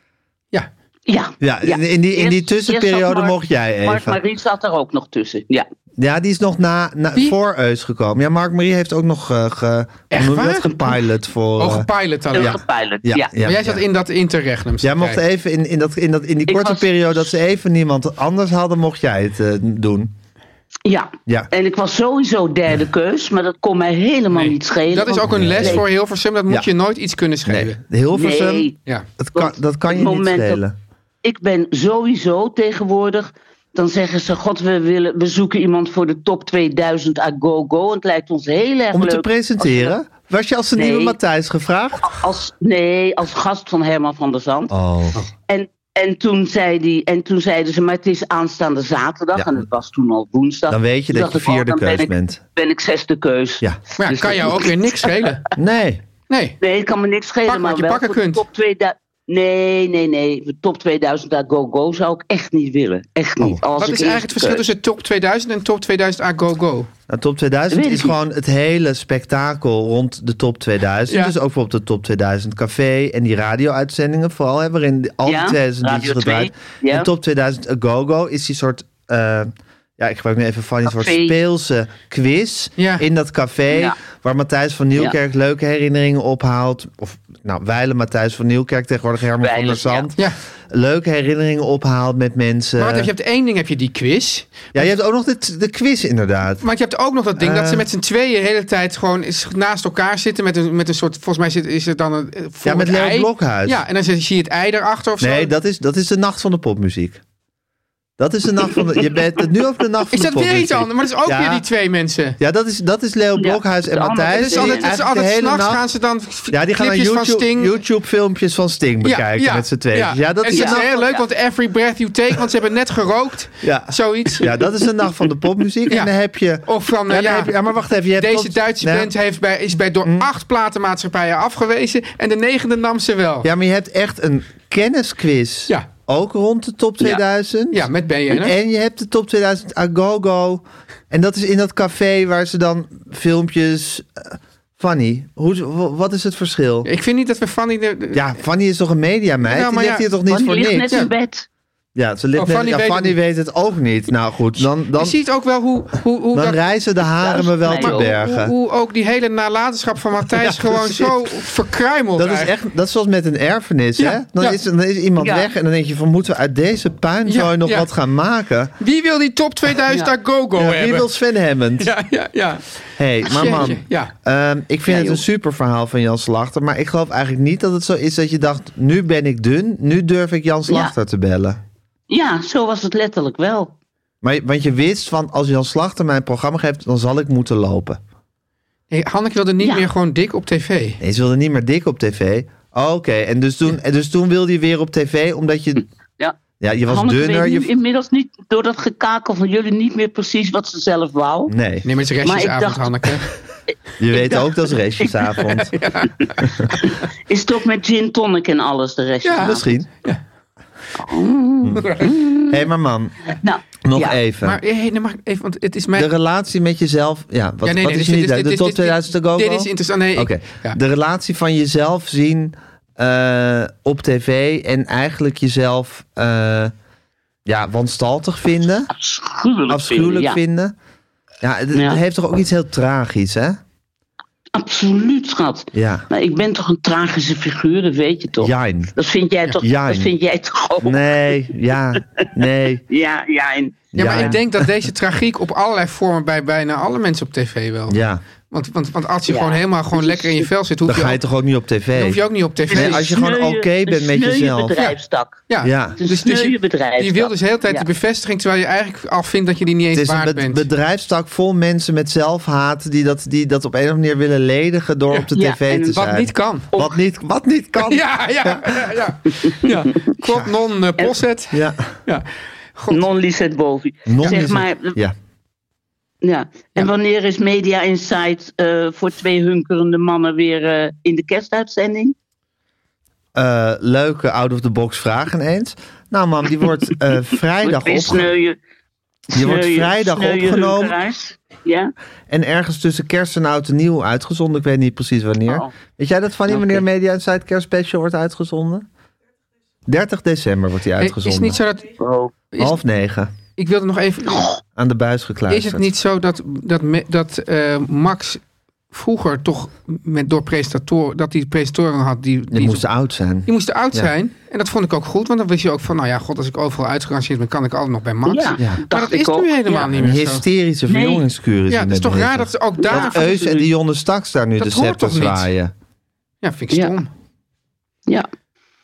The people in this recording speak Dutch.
Ja. Ja, Ja, in- in die- in die Eerst- eerst zat tussenperiode Mark- mocht jij Mark even. Marie zat er ook nog tussen. Ja. Ja, die is nog na, na, Wie? voor Eus gekomen. Ja, Mark Marie heeft ook nog eh ge, hoe Echt noem je dat? waar? gepilot voor... Oh, eh, gepilot alleen. Heel Ja. gepilot. ja, Ja. ja, maar jij zat ja. in dat interregnum. Jij mocht Kijk. even in, in, dat, in, dat, in die Ik korte was- periode dat ze even niemand anders hadden, mocht jij het eh, doen. Ja. Ja. En ik was sowieso derde keus, maar dat kon mij helemaal Nee. niet schelen. Dat is want- ook een les Nee. voor Hilversum. Dat moet Ja. je nooit iets kunnen schelen. Nee, Hilversum, Nee. Ja. dat kan, Want dat kan het je niet moment dat- spelen. Ik ben sowieso tegenwoordig. Dan zeggen ze: God, we, willen, we zoeken iemand voor de top 2000 a go-go. Het lijkt ons heel erg Om het leuk. te presenteren, was je als de Nee. nieuwe Matthijs gevraagd? Als, nee, als gast van Herman van der Zand. Oh, En, en, toen zei die, en toen zeiden ze, maar het is aanstaande zaterdag. Ja. En het was toen al woensdag. dan weet je Toen dat je dacht ik, oh, vierde dan keus ben ik, bent. ben ik zesde keus. Ja. Maar ja, Dus kan dat- jou ook weer niks schelen. Nee, Nee. Nee, het kan me niks schelen. Pak wat maar je wel pakken voor de kunt. Top 2000, nee, nee, nee. De Top 2000 daar go-go zou ik echt niet willen. Echt niet. Oh. Als Wat ik is eigenlijk eerste het verschil keus- tussen top 2000 en top 2000 a go go? nou, top 2000 Weet ik is niet. gewoon het hele spektakel rond de top 2000. Ja. Dus ook op de top 2000 café en die radio-uitzendingen vooral, hè, waarin die- al die Ja, 2000 liedjes Radio gedraaid. 2, ja. En top 2000 A Go-Go is die soort... eh, ja, ik gebruik nu even van die soort Café. speelse quiz Ja. in dat café. Ja. Waar Matthijs van Nieuwkerk leuke herinneringen ophaalt. Of nou, wijlen Matthijs van Nieuwkerk, tegenwoordig Herman van Wijlen, der Zand. Ja. Leuke herinneringen ophaalt met mensen. Maar wat heb je, je hebt één ding, heb je die quiz. Ja, je hebt ook nog dit, de quiz inderdaad. Maar je hebt ook nog dat ding Eh. dat ze met z'n tweeën de hele tijd gewoon eens naast elkaar zitten. Met een, met een soort, volgens mij zit, is het dan een. eh, voor Ja, met het Leo ei. Blokhuis. Ja, en dan zie zie je het ei erachter of zo. Nee, dat is, dat is de nacht van de popmuziek. Dat is de nacht van de... Je bent het nu over de nacht van is de dat popmuziek. weer iets anders? Maar dat is ook Ja. weer die twee mensen. Ja, dat is, dat is Leo Blokhuis en het is allemaal- Matthijs. Het is die altijd, het is eigenlijk altijd de hele s'nachts nacht- gaan ze dan Ja, die gaan dan clipjes van YouTube, Sting. YouTube-filmpjes van Sting Ja, bekijken ja, met z'n tweeën. Ja. dat en is dat een is nacht- heel leuk, want every breath you take, want ze hebben net gerookt. ja. Zoiets. ja, dat is de nacht van de popmuziek. Ja. En dan heb je... Of van, Ja, dan eh, ja, heb je- ja, Hm. maar wacht even. Je hebt deze tot- Duitse nou, band heeft bij, is bij door acht platenmaatschappijen afgewezen. En de negende nam ze wel. Ja, Ja, maar je hebt echt een kennisquiz. Ja. Ook rond de top 2000. met BN'ers. En je hebt de top 2000 Agogo. En dat is in dat café waar ze dan filmpjes... eh, Fanny, hoe, w- wat is het verschil? Ik vind niet dat we Fanny... De, de- Ja, Fanny is toch een mediameid? Ja, Die maar ligt ja, hier toch niet Want voor die ligt niks? net in bed. Ja, ze ligt Oh, net- Fanny ja, weet het Fanny niet. weet het ook niet. Nou goed, dan, Je dan, ziet ook wel hoe, hoe, hoe, dan dat- reizen de haren me wel Nee, te maar- hoe, bergen. hoe ook die hele nalatenschap van Matthijs Ja, gewoon precies. zo verkruimelt. Dat is, eigenlijk. echt, dat is zoals met een erfenis, Ja, hè? Dan, ja. is, dan is iemand Ja. weg en dan denk je van... moeten we uit deze puin Ja, nog ja. wat gaan maken? Wie wil die top 2000 daar go-go Ja, wie hebben? wil Sven Hammond? Ja, ja, ja. hey, maar man, Ah, Jeetje, ja. ehm, ik vind het een super verhaal van Jan Slachter... maar ik geloof eigenlijk niet dat het zo is dat je dacht... nu ben ik dun, nu durf ik Jan Slachter te bellen. Ja, zo was het letterlijk wel. Maar, want je wist van, als Jan Slachter mijn programma geeft... dan zal ik moeten lopen. Hey, Hanneke wilde niet Ja. meer gewoon dik op tv. Nee, ze wilde niet meer dik op tv. Oké, en dus toen, en dus toen wilde je weer op tv omdat je... Ja. Ja, je was Hanneke dunner. weet nu Je... inmiddels niet, door dat gekakel van jullie, niet meer precies wat ze zelf wou. Nee, Neem eens restjesavond, Maar ik dacht- Hanneke. je weet ook dat is restjesavond. Is het ook met gin tonic en alles de rest? Nou, Ja, dat Misschien. Hé, hey, maar man, Nou, nog ja. even. Maar, eh, hey, nee, maar even, want het is mijn... De relatie met jezelf... Ja, wat, Ja, nee, wat nee, is dit je niet dit- leuk? De dit- top dit- 2000 te go Dit is interessant. Nee, ik- Oké, ja. de relatie van jezelf zien eh, op tv en eigenlijk jezelf eh, ja, wanstaltig vinden. Afschuwelijk, vinden, afschuwelijk ja. vinden. Ja, het Ja. het heeft toch ook iets heel tragisch, hè? Absoluut, schat. Ja. Nou, ik ben toch een tragische figuur, dat weet je toch? Jijn. Dat vind jij toch, Ja. dat vind jij toch ook? Nee, ja, nee. Ja, ja. En, Ja, maar Ja. ik denk dat deze tragiek op allerlei vormen bij bijna alle mensen op tv wel. Ja, Want, want, want als je Ja. Dus- gewoon helemaal gewoon lekker in je vel zit, dan hoef je, ga je ook, toch ook niet op tv? hoef je ook niet op tv. Nee, als je gewoon oké bent met jezelf. bedrijfstak. ja. Dus Ja. Het is een sneu bedrijf. je wil dus de hele tijd Ja. die bevestiging, terwijl je eigenlijk al vindt dat je die niet eens Het is een waard bed- bent. bedrijfstak vol mensen met zelfhaat die dat, die dat op een of andere manier willen ledigen door Ja. op de Ja, tv en te wat zijn. niet kan. Wat niet, wat niet kan. Ja, ja, ja. ja, ja. Klopt, non eh, posset. Ja. Ja. Non-Lisette Bovi. Non Zeg is het- maar, ja. Ja. En wanneer is Media Insight eh, voor twee hunkerende mannen weer eh, in de kerstuitzending? Eh, leuke out-of-the-box vragen eens. Nou, mam, die wordt eh, vrijdag Wordt weer opge- sneuien. Die wordt sneuien- vrijdag sneuien opgenomen. hunkeraars. Ja. En ergens tussen kerst en oud en nieuw uitgezonden. Ik weet niet precies wanneer. Oh. Weet jij dat van die Oké. wanneer Media Insight kerstspecial wordt uitgezonden? 30 december wordt die Eh, Is uitgezonden. het niet zo dat. Oh. is- Half negen. Ik wilde nog even. Aan de buis gekluisterd. Is het niet zo dat, dat, me- dat eh, Max vroeger toch met, door presentatoren, dat hij presentatoren had die, die, Die moest oud zijn. die moesten oud Ja. zijn. En dat vond ik ook goed, want dan wist je ook van, nou ja, god, als ik overal uitgerangeerd ben, kan ik altijd nog bij Max. Ja, Ja. Maar dacht dat is ik ook. nu helemaal Ja. niet Een meer zo. hysterische Nee. verjongingskuur is Ja, het het is net toch bezig. raar dat ze ook daar... Dat Eus en Dionne Staks daar nu Dat de hoort scepter toch niet? zwaaien. Ja, vind ik stom. Ja.